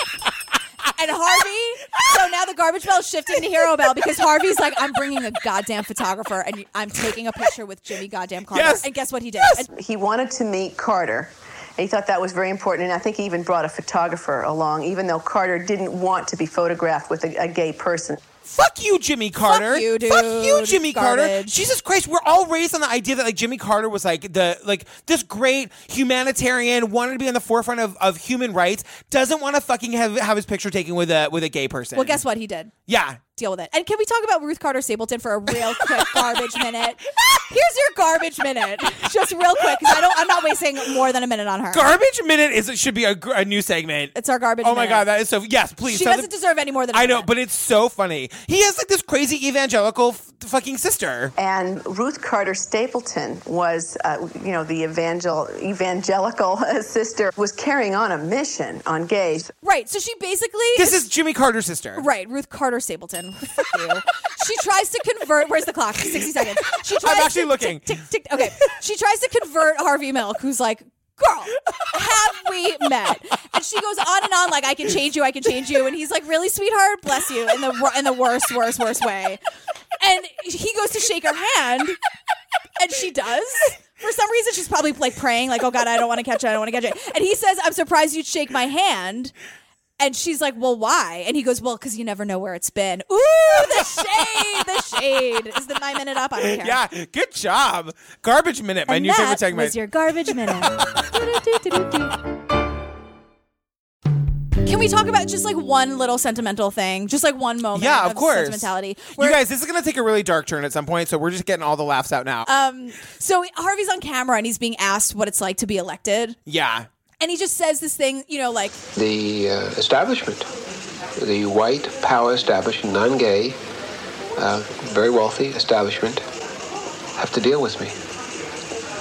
And Harvey, so now the garbage bell is shifting to hero bell because Harvey's like, I'm bringing a goddamn photographer and I'm taking a picture with Jimmy goddamn Carter. Yes. And guess what he did? And He wanted to meet Carter. And he thought that was very important, and I think he even brought a photographer along, even though Carter didn't want to be photographed with a, a gay person. Fuck you, Jimmy Carter. Fuck you, dude. Fuck you, Jimmy Carter. Garbage. Jesus Christ, we're all raised on the idea that like Jimmy Carter was like the like this great humanitarian, wanted to be on the forefront of, of human rights, doesn't want to fucking have, have his picture taken with a with a gay person. well, guess what he did? Yeah. Deal with it. And can we talk about Ruth Carter Stapleton for a real quick garbage minute? Here's your garbage minute, just real quick, because I don't. I'm not wasting more than a minute on her. Garbage minute is it should be a, gr- a new segment. It's our garbage. Oh my minute. god, that is so yes, please. She tell doesn't deserve any more than. a I know, minute. but it's so funny. He has like this crazy evangelical f- fucking sister. And Ruth Carter Stapleton was, uh, you know, the evangel evangelical sister, was carrying on a mission on gays. Right. So she basically. This is Jimmy Carter's sister. Right, Ruth Carter Stapleton. Fuck you. she tries to convert. Where's the clock? Sixty seconds. She I'm tries actually to, looking. Tick, tick, tick. Okay. She tries to convert Harvey Milk, who's like, "Girl, have we met?" And she goes on and on, like, "I can change you. I can change you." And he's like, "Really, sweetheart? Bless you." In the wor- in the worst, worst, worst way. And he goes to shake her hand, and she does. For some reason, she's probably like praying, like, "Oh God, I don't want to catch it. I don't want to catch it." And he says, "I'm surprised you'd shake my hand." And she's like, "Well, why?" And he goes, "Well, because you never know where it's been." Ooh, the shade, the shade. Is the my minute up? I don't care. Yeah, good job. Garbage minute, my and new that favorite segment. was your garbage minute. Can we talk about just like one little sentimental thing? Just like one moment. Yeah, of course. Sentimentality. you guys, this is going to take a really dark turn at some point, so we're just getting all the laughs out now. Um, so Harvey's on camera and he's being asked what it's like to be elected, yeah. and he just says this thing, you know, like the uh, establishment, the white power establishment, non-gay, uh, very wealthy establishment, have to deal with me.